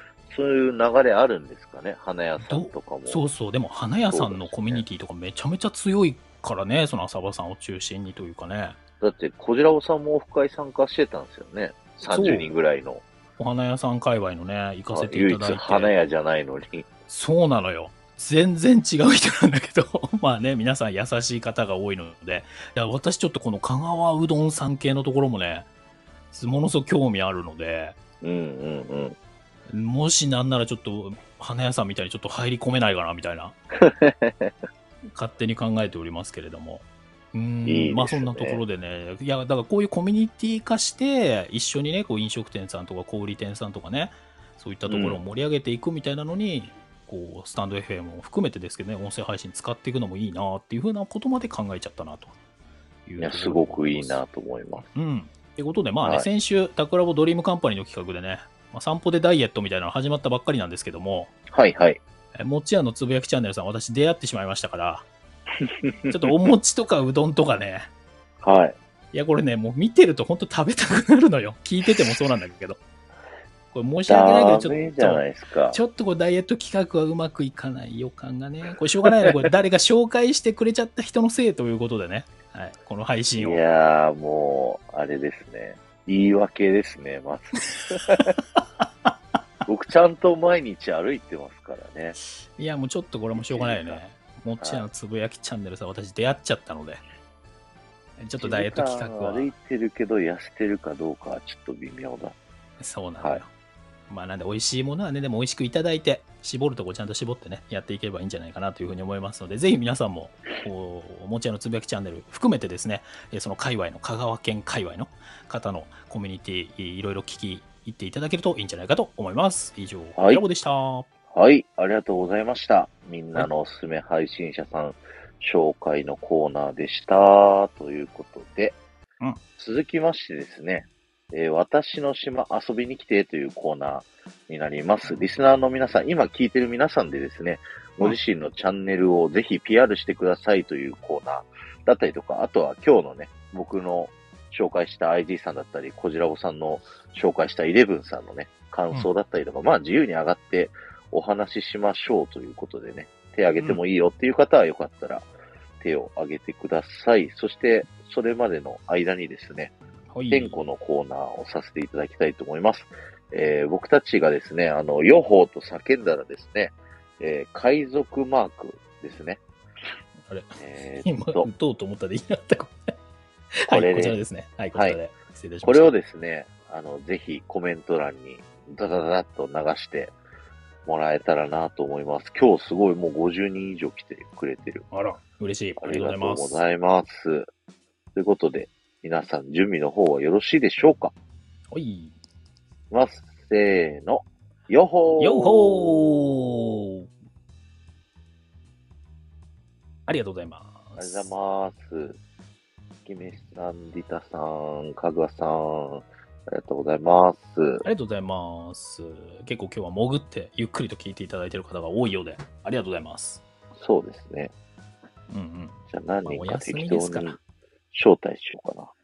そういう流れあるんですかね花屋さんとかも。そうそう、でも花屋さんのコミュニティとかめちゃめちゃ強いからね、その浅場さんを中心にというかね、だって、こじらおさんもオフ会参加してたんですよね。そう30人ぐらいの。お花屋さん界隈のね、行かせてい唯ただい一て。花屋じゃないのに。そうなのよ。全然違う人なんだけど、 まあね、皆さん優しい方が多いので、いや、私ちょっとこの香川うどんさん系のところもね、ものすごく興味あるので、うんうんうん。もしなんならちょっと花屋さんみたいにちょっと入り込めないかなみた いな、勝手に考えておりますけれども。ういんいですねまあそんなところでね、いや、だからこういうコミュニティ化して、一緒にね、こう飲食店さんとか小売店さんとかね、そういったところを盛り上げていくみたいなのに、こう、スタンド FM を含めてですけどね、音声配信使っていくのもいいなっていうふうなことまで考えちゃったなといういところでございや、ます。すごくいいなと思います。うん。ってことで、まあね、はい先週、タクラボドリームカンパニーの企画でね、まあ、散歩でダイエットみたいなの始まったばっかりなんですけども、はいはい。えもち屋のつぶやきチャンネルさん、私出会ってしまいまし たから、ちょっとお餅とかうどんとかね、はい。いや、これね、もう見てると本当食べたくなるのよ。聞いててもそうなんだけど。これ申し訳ないダけど、メじちゃょっないと、ですかち。ょっとこうダイエット企画はうまくいかない予感がね、これしょうがないな、これ誰が紹介してくれちゃった人のせいということでね、はい、この配い信を。やー、もう、あれですね。言い訳ですね、まず。 僕、ちゃんと毎日歩いてますからね。いや、もうちょっとこれもしょうがないよね。もちやのつぶやきチャンネルさ、私出会っちゃったので、ちょっとダイエット企画は一時間、歩いてるけど、痩せてるかどうかはちょっと微妙だ。そうなんだよ。はいまあ、なんで、美味しいものはね、でも美味しくいただいて、絞るとこちゃんと絞ってね、やっていけばいいんじゃないかなというふうに思いますので、ぜひ皆さんも、こうおもちゃのつぶやきチャンネル含めてですね、えーその界隈の、香川県界隈の方のコミュニティ、えーいろいろ聞き入っていただけるといいんじゃないかと思います。以上、はいラボでした。はい、ありがとうございました。みんなのおすすめ配信者さん紹介のコーナーでした。ということで、うん続きましてですね、えー私の島遊びに来てというコーナーになります。リスナーの皆さん、今聞いてる皆さんでですね、ご自身のチャンネルをぜひ PR してくださいというコーナーだったりとか、あとは今日のね、僕の紹介した IG さんだったり、こじらぼさんの紹介したイレブンさんのね、感想だったりとか、まあ自由に上がってお話ししましょうということでね、手挙げてもいいよっていう方はよかったら、手を挙げてください。そして、それまでの間にですね、はい。点呼のコーナーをさせていただきたいと思います。えー僕たちがですね、あの、ヨホーと叫んだらですね、えー海賊マークですね。あれえー今、っ打と、とうと思ったでいいなった。ここれれはい、こちらで、ですね。はい、こちらで。失礼いたしました。これをですね、あの、ぜひコメント欄にダダダダッと流してもらえたらなと思います。今日すごいもう50人以上来てくれてる。あら、嬉しい。あありりががととううごございます。ざいます。ということで、皆さん準備の方はよろしいでしょうかはい。いきます。せーの。よほーよっほーありがとうございます。ありがとうございます。キメシさん、リタさん、かぐわさん、ありがとうございます。ありがとうございます。結構今日は潜ってゆっくりと聞いていただいている方が多いようで、ありがとうございます。そうですね。うんうん。じゃあ何まあお人か休適み当ですからに招待しようかな。